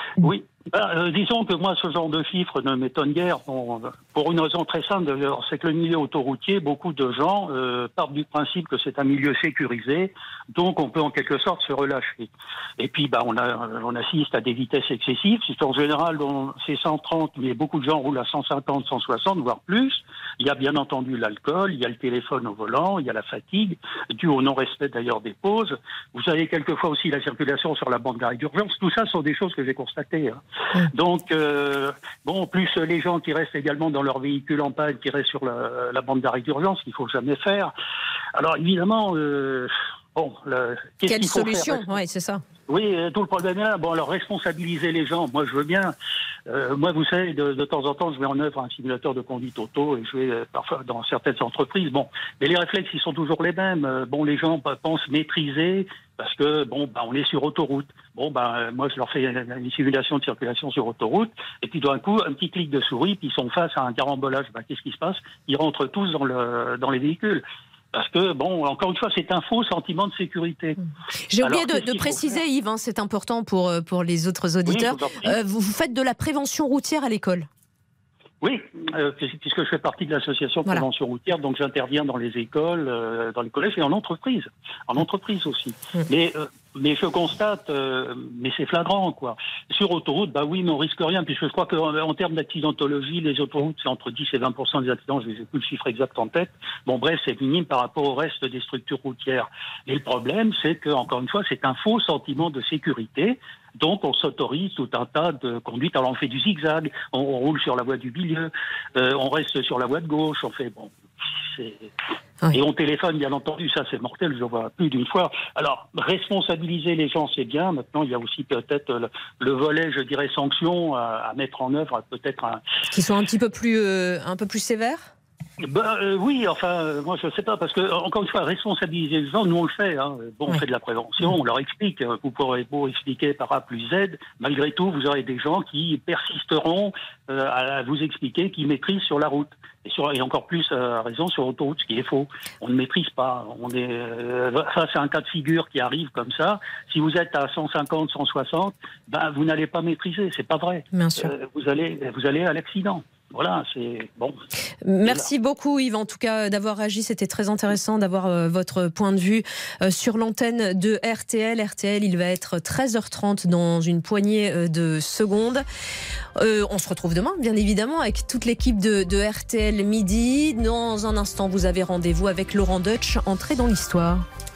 Oui, bah, disons que moi, ce genre de chiffres ne m'étonne guère. pour une raison très simple, c'est que le milieu autoroutier, beaucoup de gens euh, partent du principe que c'est un milieu sécurisé, donc on peut en quelque sorte se relâcher. Et puis, bah, on, a, on assiste à des vitesses excessives. En général, c'est 130, mais beaucoup de gens roulent à 150, 160, voire plus. Il y a bien entendu l'alcool, il y a le téléphone au volant, il y a la fatigue, dû au non-respect d'ailleurs des pauses. Vous avez quelquefois aussi la circulation sur la bande d'arrêt d'urgence. Tout ça sont des choses que j'ai constatées. Hein. Donc, euh, bon, plus les gens qui restent également dans leur véhicule en panne, qui restent sur la, bande d'arrêt d'urgence, qu'il faut jamais faire. Alors, évidemment, euh, bon, quelle solution Oui, c'est ça. Oui, euh, tout le problème est là. Bon, alors responsabiliser les gens, moi je veux bien. Euh, moi, vous savez, de, de, temps en temps, je mets en œuvre un simulateur de conduite auto et je vais euh, parfois dans certaines entreprises. Bon, mais les réflexes, ils sont toujours les mêmes. bon, les gens pensent maîtriser parce que bon, bah, on est sur autoroute. Bon, bah, moi, je leur fais une, simulation de circulation sur autoroute et puis d'un coup, un petit clic de souris, puis ils sont face à un carambolage. Bah, qu'est-ce qui se passe? Ils rentrent tous dans le dans les véhicules. Parce que, bon, encore une fois, c'est un faux sentiment de sécurité. Mmh. J'ai oublié de, préciser, Yves, hein, c'est important pour, euh, pour les autres auditeurs. Euh, vous, faites de la prévention routière à l'école? Oui, euh, puisque je fais partie de l'association Prévention routière, donc j'interviens dans les écoles, dans les collèges et en entreprise, en entreprise aussi. Mmh. Mais mais je constate, euh, mais c'est flagrant, quoi. Sur autoroute, bah oui, mais on risque rien, puisque je crois qu'en termes d'accidentologie, les autoroutes, c'est entre 10 et 20 des accidents, je n'ai plus le chiffre exact en tête. Bon, bref, c'est minime par rapport au reste des structures routières. Et le problème, c'est que, encore une fois, c'est un faux sentiment de sécurité. Donc, on s'autorise tout un tas de conduites. Alors, on fait du zigzag, on, roule sur la voie du milieu, euh, on reste sur la voie de gauche, on fait, bon, et on téléphone, bien entendu, ça c'est mortel, je le vois plus d'une fois. Alors, responsabiliser les gens, c'est bien. Maintenant, il y a aussi peut-être le, volet, je dirais, sanctions à, mettre en œuvre, peut-être un... Qui sont un petit peu plus, euh, un peu plus sévères ben, euh, oui, enfin, euh, moi je ne sais pas, parce que encore une fois, responsabiliser les gens, nous on le fait. Hein. Bon, on fait de la prévention, on leur explique. Vous pourrez beau expliquer par A plus Z, malgré tout, vous aurez des gens qui persisteront à vous expliquer qu'ils maîtrisent sur la route et, sur, et encore plus à raison sur l'autoroute, ce qui est faux. On ne maîtrise pas. On est, euh, ça, c'est un cas de figure qui arrive comme ça. Si vous êtes à 150, 160, ben, vous n'allez pas maîtriser. C'est pas vrai. Bien sûr. Euh, vous allez, vous allez à l'accident. Voilà, c'est bon. Merci beaucoup Yves, en tout cas d'avoir agi. C'était très intéressant d'avoir euh, votre point de vue sur l'antenne de RTL. RTL, il va être 13h30 dans une poignée de secondes. Euh, on se retrouve demain, bien évidemment, avec toute l'équipe de, RTL Midi. Dans un instant, vous avez rendez-vous avec Laurent Deutsch, entrée dans l'histoire.